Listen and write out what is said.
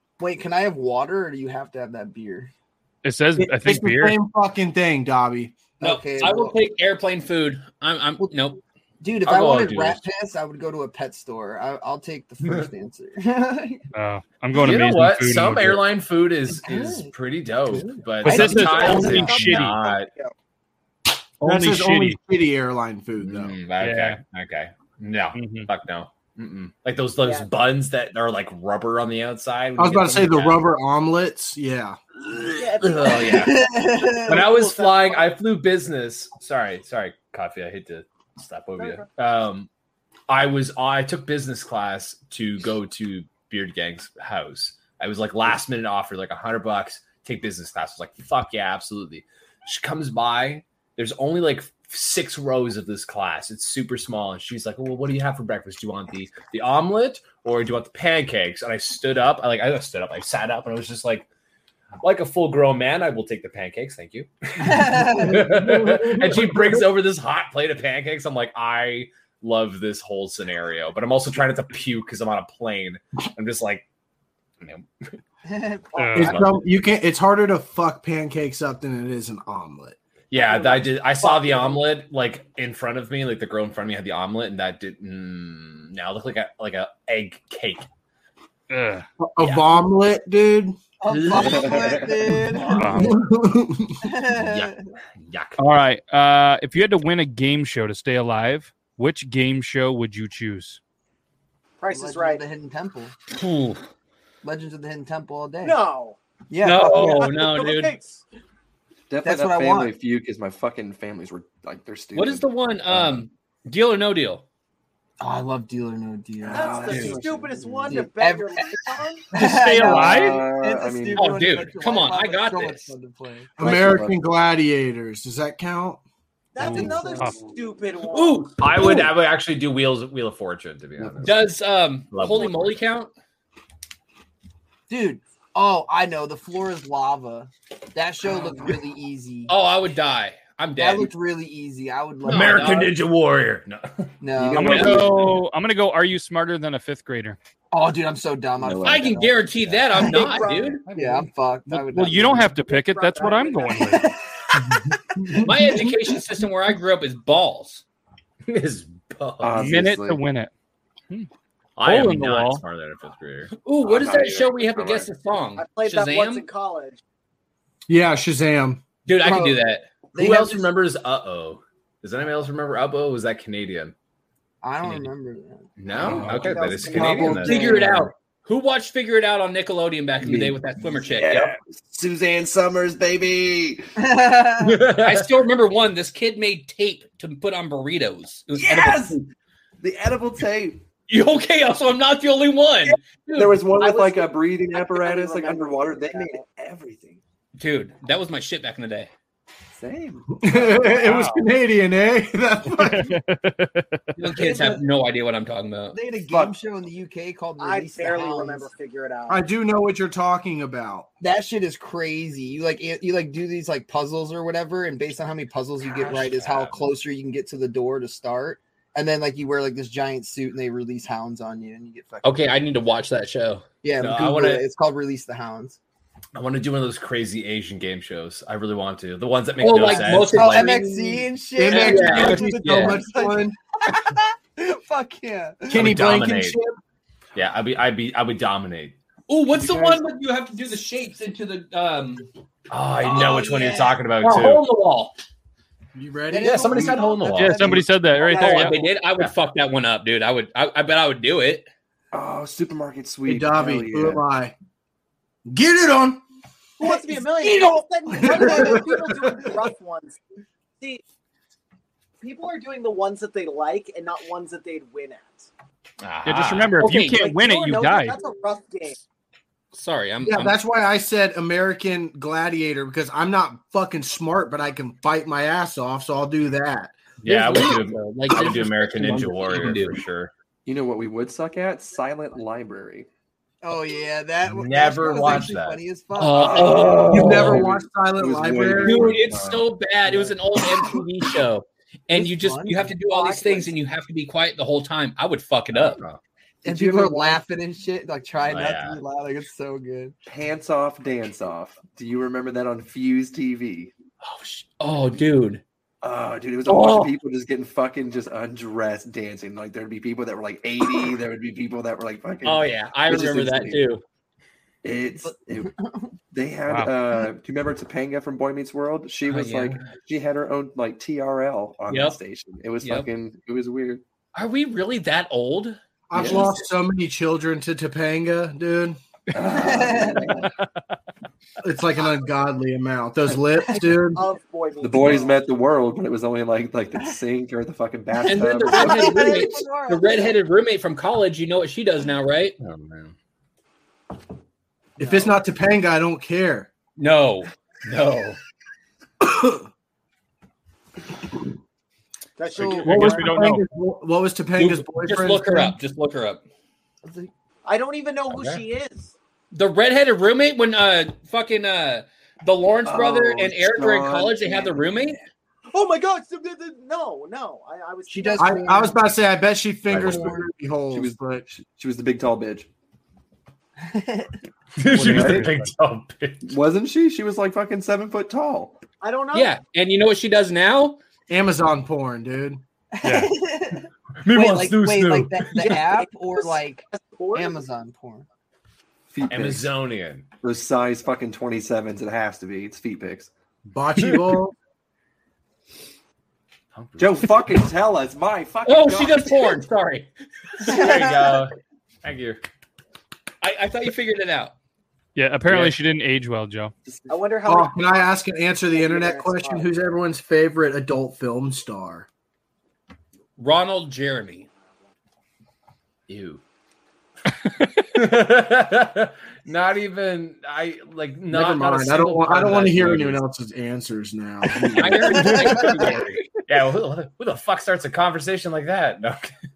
Wait, can I have water, or do you have to have that beer? It says, I It's think, the beer. same fucking thing, Dobby. No, Okay, I will well- take airplane food. I'm. I'm. Nope. Dude, if I'll i go wanted O'Doul's. rat piss, I would go to a pet store. I, I'll take the first answer. Oh, I'm going you know amazing what? food. and Some O'Doul. airline food is is pretty dope, but, But this is sometimes only it's shitty. not. That Only says only shitty. shitty airline food though. Mm, okay, okay, no, Mm-hmm. fuck no. Mm-mm. Like those those Yeah. buns that are like rubber on the outside. when I was you about get to say them. the Yeah. rubber omelets. Yeah. Oh, yeah. when I was flying, I flew business. Sorry, sorry, coffee. I hate to stop over you. Um, I was I took business class to go to Beard Gang's house. I was like last minute offer, like a hundred bucks. Take business class. I was like, fuck yeah, absolutely. She comes by. There's only like six rows of this class. It's super small, and she's like, well, what do you have for breakfast? Do you want the the omelet or do you want the pancakes? And I stood up. I like I stood up. I sat up, and I was just like like a full grown man, I will take the pancakes. Thank you. and she brings over this hot plate of pancakes. I'm like, I love this whole scenario, but I'm also trying not to puke because I'm on a plane. I'm just like, no. It's dumb- you can It's harder to fuck pancakes up than it is an omelet. yeah, I did. I saw the omelet like in front of me, like the girl in front of me had the omelet, and that did mm, now look like a like a egg cake. A a omelet, dude. Yuck. All right. Uh, if you had to win a game show to stay alive, Which game show would you choose? Price is Legends right. Of the Hidden Temple. Phew. Legends of the Hidden Temple all day. No. Yeah. No, fuck no, dude. Definitely That's not what I Family want. Feud because my fucking families were like they're stupid. What is the one? Um, Deal or No Deal. Oh, I love Deal or No Deal. Oh, That's the Ah, Dude. stupidest one to Dude, bet ev- your life on. To stay Uh, I know. alive? It's a I mean- stupid Oh, one to dude, bet your come life on, I but got so much this. fun to play. American Gladiators. Does that count? That's another Tough. stupid one. Ooh, I would. Ooh. I would actually do Wheels Wheel of Fortune to be honest. Does um Love Holy Wheel of Moly count? Dude, oh, I know. The floor is lava. That show looked really easy. Oh, I would die. I'm That dead. looked really easy. I would love American that. Ninja Warrior. No. No. I'm gonna go. I'm gonna go. Are you smarter than a fifth grader? Oh, dude, I'm so dumb. I'm I can guarantee that I'm not, Bro. dude. Yeah, I'm fucked. I would Well, not you do don't that. have to pick it. That's what I'm going with. My education system where I grew up is balls. is balls. Minute to win it. Hmm. Hmm. I Hole am in the not wall. smarter than a fifth grader. Ooh, what is I'm not that either. show where you have to I'm guess the like- song? I played that once in Shazam? college. Yeah, Shazam. Dude, I can do that. They Who have else this- remembers Uh Oh? Does anybody else remember Uh Oh? Was that Canadian? I don't remember that. No. Oh, Okay, that that was is Canadian. Double then. Figure it out. Who watched Figure It Out on Nickelodeon back in the day with that swimmer chick? Yeah. Suzanne Summers, baby. Yep. I still remember one. This kid made tape to put on burritos. It was Yes! edible. The edible tape. You okay? Also, I'm not the only one. Dude, There was one I with like a breathing apparatus, like underwater. They made everything. dude, that was my shit back in the day. Same. it was Canadian, eh? That's Young kids have no idea what I'm talking about. They had a game show in the UK called I Release the barely Hounds. remember figure it out. I do know what you're talking about. That shit is crazy. You like you you, like do these like puzzles or whatever, and based on how many puzzles you get Gosh, right is how man. closer you can get to the door to start. And then like you wear like this giant suit, and they release hounds on you, and you get fucking Okay, I need to watch that show. yeah. No, I Google wanna- it. It's called Release the Hounds. I want to do one of those crazy Asian game shows. I really want to. The ones that make Oh, no like sense. most- Oh, Like- MXC and shit. MXC Yeah. would be so Yeah. much fun. Fuck yeah. Kenny would dominate. Blankenship. yeah, I'd be, I'd be, I would dominate. Oh, what's You the guys- one where you have to do the shapes into the um Oh, I know Oh, which one you're yeah. talking about a hole in too. the wall? You That ready? is Yeah, somebody what said we- hole in the wall. Yeah, somebody said that right Oh, there. if yeah. they did, I would fuck that one up, dude. I would. I, I bet I would do it. Oh, supermarket Hey, sweep. Hell Dobby, yeah. who am I? Get it on. Who wants to be a millionaire? All of a sudden, right now, there's people doing the rough ones. See, people are doing the ones that they like and not ones that they'd win at. Yeah, just Ah. remember, if Okay, you can't Like, win it, Dylan you knows die. That's a rough game. Sorry, I'm. Yeah, I'm- that's why I said American Gladiator because I'm not fucking smart, but I can fight my ass off, so I'll do that. Yeah, I would There's do. though. Like, I would there's do just American fucking Ninja ones that you Warrior can do. for sure. You know what we would suck at? Silent Library. Oh yeah, that that Never show was watched actually that. Funny as fuck. Uh, You've Oh. never watched Silent It was way Library? before Dude, my it's time. so bad. It was an old MTV show, and It's you just fun. you have to do all these things, and you have to be quiet the whole time. I would fuck it up. and Did you people ever are laughing and shit, like trying Oh, not yeah. to be loud. Like it's so good. Pants off, dance off. Do you remember that on Fuse TV? Oh, sh- oh dude. Oh, dude, it was a Oh. bunch of people just getting fucking just undressed dancing. Like there'd be people that were like 80, there would be people that were like fucking Oh yeah, I Which is remember that insane. too. It's it, they had Wow. uh do you remember Topanga from Boy Meets World? She Oh, was yeah. like she had her own like TRL on Yep. the station. It was Yep. fucking it was weird. Are we really that old? I've Yes. lost so many children to Topanga, dude. It's like an ungodly amount. Those lips, dude. Of boy meets the boys girl. met the world, but it was only like like the sink or the fucking bathtub. And then the or something. redheaded roommate, the redheaded roommate from college. You know what she does now, right? Oh, man. If it's not Topanga, I don't care. No, no. That Oh, should So- give I you- guess we don't know. Topanga's- What was Topanga's boyfriend? Just look her up. Just look her up. I don't even know who Okay. she is. The redheaded roommate when uh fucking uh the Lawrence brother Oh, and Eric were in John college, they had the roommate. Oh my god! so- th- th- No, no. I, I was. She does. I, I was about to say, I bet she fingers Right. the holes, She was- but She was the big tall bitch. she was the Right? big dumb bitch. Wasn't she? She was like fucking seven foot tall. I don't know. Yeah, and you know what she does now? Amazon porn, dude. Yeah. wait, Meanwhile, like, Snoo wait, like Snoo. the, the app or Yes. like Or- Amazon porn? Feet pics. Amazonian. Those size fucking 27s. It has to be. It's feet pics. Bocce ball. Joe, fucking tell us. My fucking. Oh, she God. does porn. Sorry. There you go. Thank you. I, I thought you figured it out. Yeah, apparently Yeah. she didn't age well, Joe. I wonder how. Oh, can I ask and answer the internet question? Who's everyone's favorite adult film star? Ronald Jeremy. Ew. not even I like not. Never mind. I not a don't single want. one I don't of want to those hear movies. anyone else's answers now. yeah, who, the- who the fuck starts a conversation like that? No.